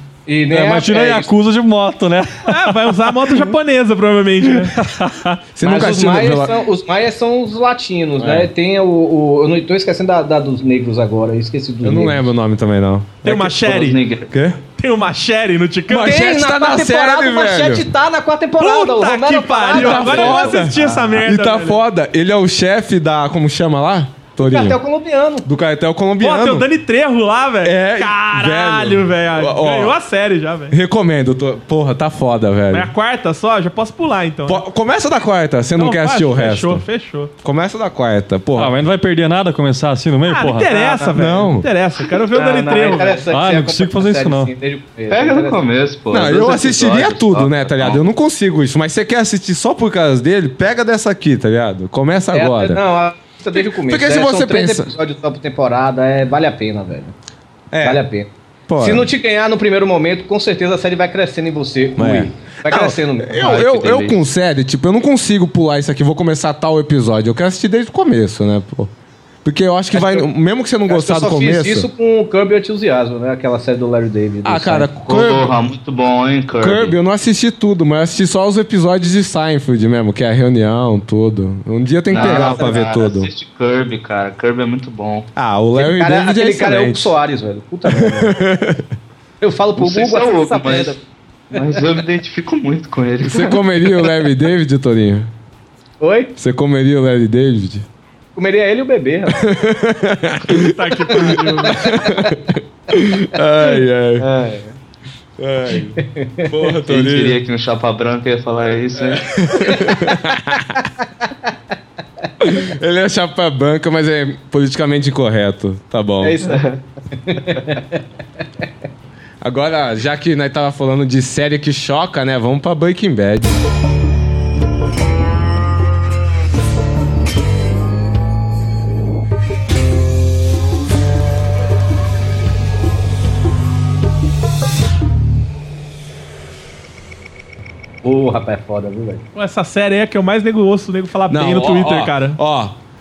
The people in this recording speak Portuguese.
E nem É, imagina a é isso. Yakuza de moto, né? Ah, vai usar a moto japonesa, provavelmente. né? Você Mas nunca os assistiu maias, Vela- são, os maias são os latinos, né? Tem o, o- Eu não tô esquecendo da, da dos negros agora, eu esqueci dos Eu não negros. lembro o nome também, não. Tem É uma Os né? Sherry. negros. Quê? Tem uma Sherry no Ticão. Mas- Tem, Manchete na tá na quarta temporada, série, o Manchete velho. tá na quarta temporada. o Puta Romero tá que pariu. Prado, Agora eu vou tá foda. assistir Ah, essa E merda. tá velho. foda. Ele é o chefe da. Como chama lá? Torinho? Cartel colombiano. Do cartel Pô, tem o colombiano. Dani Trejo lá, velho. É, velho. Caralho, velho. Ó, ó. Ganhou a série já, velho. Recomendo. tô- Porra, tá foda, Mas é a velho. quarta só? Já posso pular, então. Po- Começa da quarta, você não, quer assistir o resto. Fechou, fechou. Começa da quarta, Ah, porra. mas não vai perder nada começar assim no meio, Ah, não porra? interessa, velho. não. Não interessa. Eu Quero ver o Não, Dani não, é Trejo. velho. interessante Ah, você não consigo acompanhar fazer a isso, série, não. sim, desde o começo, é Pega no interessante. começo, pô. não, Dois eu assistiria episódios, tudo, tal, né, tá Ah. ligado? Eu não consigo isso, mas você quer assistir só por causa dele? Pega dessa aqui, tá ligado? Começa É, agora. não, a- desde o começo. Porque se é, você são três pensa- episódios só por temporada, é, vale a pena, velho. É. Vale a pena. Pô, Se é. não te ganhar no primeiro momento, com certeza a série vai crescendo em você. Ui, Vai Não, crescendo mesmo. Eu, Ai, eu, que eu delícia. com série, tipo, eu não consigo pular isso aqui, vou começar tal episódio. Eu quero assistir desde o começo, né, pô? Porque eu acho que vai. mesmo que você não Eu acho que gostar eu do só começo. fiz isso com o Curb Entusiasmo, né? Aquela série do Larry David. Ah, cara, Curb, Porra, muito bom, hein, Kirby? Curb, eu não assisti tudo, mas eu assisti só os episódios de Seinfeld mesmo, que é a reunião, tudo. Um dia tem que pegar pra ver tudo. Assiste Kirby, cara. Curb é muito bom. Ah, o Larry Aquele cara, David é aquele cara é o Hugo excelente. Soares, velho. Puta merda. Eu falo pro Não Hugo sei se é assiste o essa Hugo, mas, merda. mas eu me identifico muito com ele. Você é comeria o Larry David, Torinho? Oi? Você comeria o Larry David? Comeria ele e o bebê, rapaz. Tá que pariu. Ai, ai. É. Ai. Porra, Quem Torinho. diria que um chapa branca ia falar isso, hein? É. Ele é chapa banca, mas é politicamente incorreto. Tá bom. É isso. Agora, já que nós tava falando de série que choca, né? Vamos pra Breaking Bad. Ô, rapaz, é foda, viu, velho? Pô, essa série aí é que eu mais nego ouço o nego falar bem no ó, Twitter, ó, cara. Ó,